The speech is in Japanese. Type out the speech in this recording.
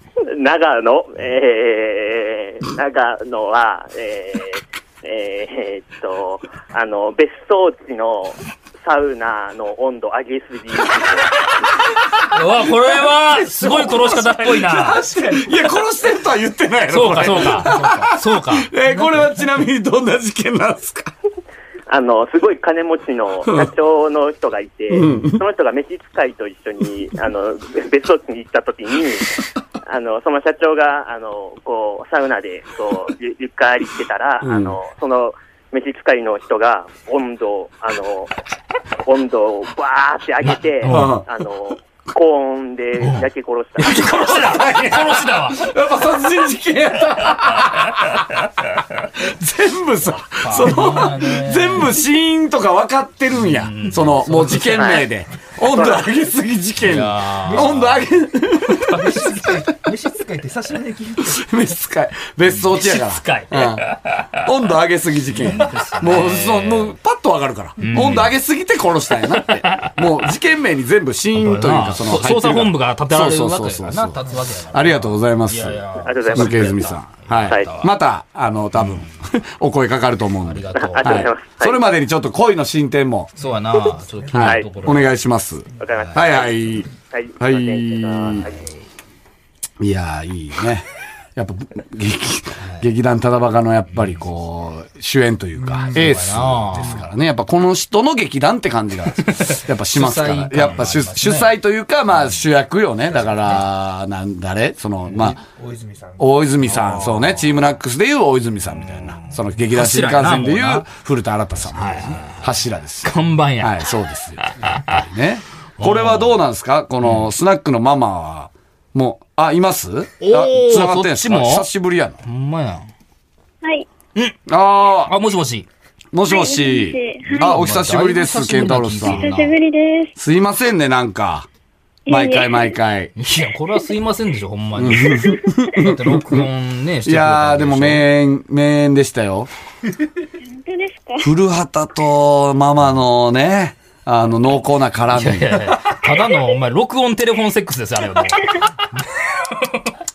長野、えー、長野は、えー、えー、っと、あの、別荘地のサウナの温度上げすぎ。うわ、これは、すごい殺し方っぽいな。いや、殺してるとは言ってないやろ、そこうか、れ。そうか。そうか。えー、これはちなみにどんな事件なんですかあの、すごい金持ちの社長の人がいて、その人が飯使いと一緒に、あの、別荘地に行った時に、あの、その社長が、あの、こう、サウナで、こう、ゆゆっかりしてたら、うんあの、その、飯使いの人が、温度を、あの、温度をバーって上げて、うんあの、高温で焼き殺した。殺しだ殺しだわ。やっぱ殺人事件やった。全部さ、そのまあね、全部死因とか分かってるんや。その、もう事件名で。温度上げすぎ事件。いやー温度上げ、飯使い、飯使いって久しぶりに聞いた。飯使い。別荘地やから。飯使いうん温度上げすぎ事件。もう、そう、もう、パッと分かるから。温度上げすぎて殺したんやなって。もう、事件名に全部死因というか、その、入ってる捜査本部が立てられるわそうけそだかうそらうそな、う立つわけだから。ありがとうございます。いやいやあ、りがとうございます。鈴木泉さん。はい。はいまた、あの、多分、お声かかると思うんあで。りがはとう。ありがとうございます。い。それまでにちょっと恋の進展も、そうやな、ちょっと気になはるいとこ。ろ。お願いします。わかりました。はいはい。はい。はいすいませんはいいやー、いいね。 やっぱ、劇、劇団ただバカのやっぱりこう、主演というか、エースですからね。やっぱこの人の劇団って感じが、やっぱしますか主催ら感。やっぱ主があります主ね催というか、まあ主役よね。だから、なんだれその、まあ、大泉さん。大泉さん、そうね、チームナックスでいう大泉さんみたいな、その劇団新幹線で柱いやなもううな古田新太さんみたいなね、柱ですよ。看板や。はい、そう ですよ。やっぱりね。これはどうなんですかこのスナックのママは、もう、あ、いますあ、ー繋がってんですかそっちも久しぶりやな。ほんまや。はい。あー、あ、もしもし。もしもしはいもしもし。はいあ、お久しぶりです、ケンタロスさだいぶん。久しぶりです。すいませんね、なんか。毎回毎回。いや、これはすいませんでしょ、ほんま に。だって録音ね、していやー、でも名名演、名演でしたよ。本当ですか古畑とママのね、あの、濃厚な絡み。ただの、お前、録音テレフォンセックスですよ、あれはもう。